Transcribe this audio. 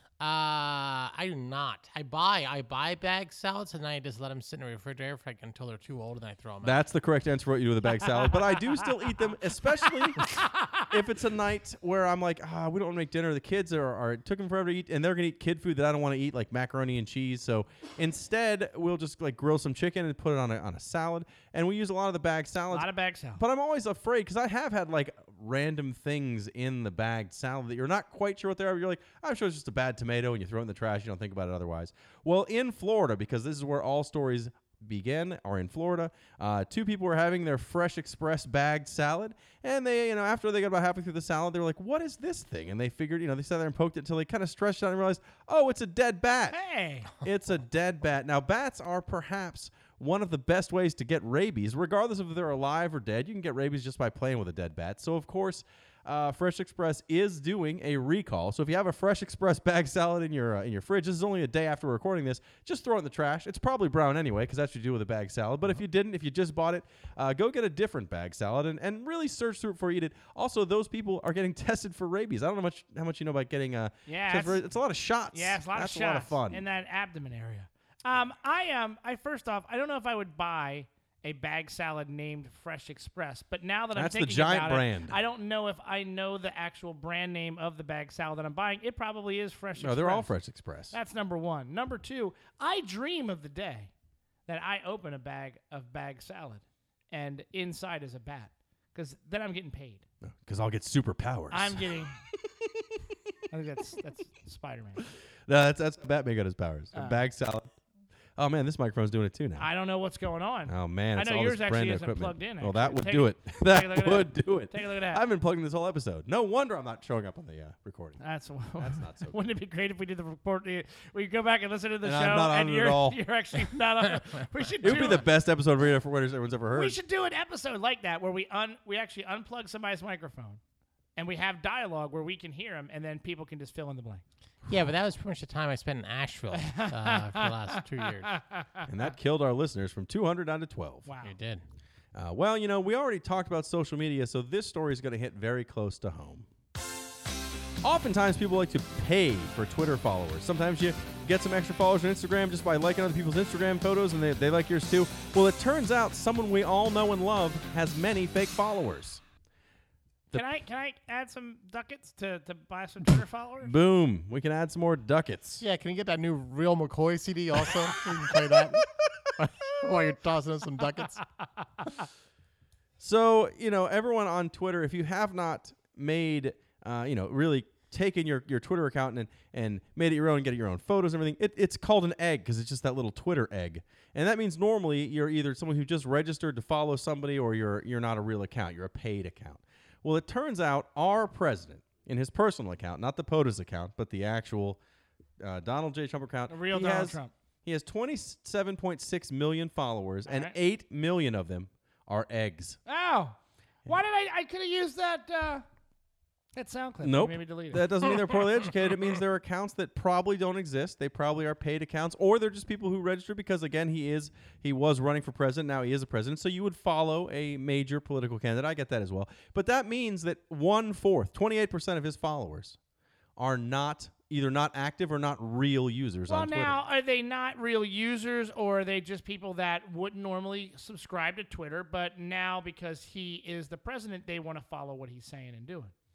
Uh, I do not. I buy I buy bag salads and then I just let them sit in the refrigerator for like until they're too old and I throw them out. That's the correct answer for what you do with a bag salad. But I do still eat them, especially if it's a night where I'm like, ah, we don't want to make dinner. The kids are, are it took them forever to eat, and they're gonna eat kid food that I don't want to eat, like macaroni and cheese. So instead, we'll just like grill some chicken and put it on a, on a salad. And we use a lot of the bag A salads. lot of bag salad. But I'm always afraid because I have had like random things in the bagged salad that you're not quite sure what they are. but You're like, I'm sure it's just a bad tomato, and you throw it in the trash. You don't think about it otherwise. Well, in Florida, because this is where all stories Begin are in Florida. Uh, two people were having their Fresh Express bagged salad, and they, you know, after they got about halfway through the salad, they were like, "What is this thing?" And they figured, you know, they sat there and poked it until they kind of stretched out and realized, "Oh, it's a dead bat." Hey. it's a dead bat. Now, bats are perhaps one of the best ways to get rabies, regardless of if they're alive or dead. You can get rabies just by playing with a dead bat. So, of course, uh, Fresh Express is doing a recall. So, if you have a Fresh Express bag salad in your uh, in your fridge, this is only a day after we're recording this. Just throw it in the trash. It's probably brown anyway, because that's what you do with a bag salad. Uh-huh. But if you didn't, if you just bought it, uh, go get a different bag salad and, and really search through it before you eat it. Also, those people are getting tested for rabies. I don't know much how much you know about getting uh Yeah, tested for- that's- it's a lot of shots. Yeah, it's a lot that's of shots a lot of fun. in that abdomen area. Um, I Um, I first off, I don't know if I would buy a bag salad named Fresh Express, but now that That's the I'm thinking giant about it, brand. I don't know if I know the actual brand name of the bag salad that I'm buying. It probably is Fresh. No, Express. they're all Fresh Express. That's number one. Number two, I dream of the day that I open a bag of bag salad, and inside is a bat, because then I'm getting paid. Because I'll get superpowers. I'm getting. I think that's that's Spider Man. no, that's that's Batman got his powers. A Uh. bag salad. Oh man, this microphone's doing it too now. I don't know what's going on. oh man, I it's know all yours this actually brand new isn't equipment. plugged in, Well, that actually. would Take do a- it. a that look at would that. do it. Take a look at that. I've been plugging this whole episode. No wonder I'm not showing up on the uh, recording. That's That's not so good. Wouldn't it be great if we did the report? the- We go back and listen to the And show, I'm not on and it at you're all. you're actually not on. it. We should It would do be the best episode of Radio for Winners everyone's ever heard. We should do an episode like that where we un we actually unplug somebody's microphone, and we have dialogue where we can hear them, and then people can just fill in the blank. Yeah, but that was pretty much the time I spent in Asheville uh, for the last two years. and that killed our listeners from 200 down to 12. Wow. You did. Uh, well, you know, we already talked about social media, so this story is going to hit very close to home. Oftentimes, people like to pay for Twitter followers. Sometimes you get some extra followers on Instagram just by liking other people's Instagram photos, and they, they like yours too. Well, it turns out someone we all know and love has many fake followers. The- Can I can I add some ducats to, to buy some Twitter followers? Boom. We can add some more ducats. Yeah, can you get that new Real McCoy CD also? you can play that while you're tossing us some ducats. So, you know, everyone on Twitter, if you have not made, uh, you know, really taken your, your Twitter account and, and made it your own, get your own photos and everything, it, it's called an egg because it's just that little Twitter egg. And that means normally you're either someone who just registered to follow somebody or you're, you're not a real account, you're a paid account. Well, it turns out our president, in his personal account, not the POTUS account, but the actual uh, Donald J. Trump account, The real he Donald has- Trump. he has 27.6 million followers, and right. 8 million of them are eggs. Oh, why did I? I could have used that uh, that sound clip. Nope. Maybe delete it. That doesn't mean they're poorly educated. It means they're accounts that probably don't exist. They probably are paid accounts, or they're just people who register because again, he is he was running for president. Now he is a president, so you would follow a major political candidate. I get that as well. But that means that one fourth, twenty eight percent of his followers, are not either not active or not real users Well, on Twitter. now are they not real users, or are they just people that wouldn't normally subscribe to Twitter, but now because he is the president, they want to follow what he's saying and doing?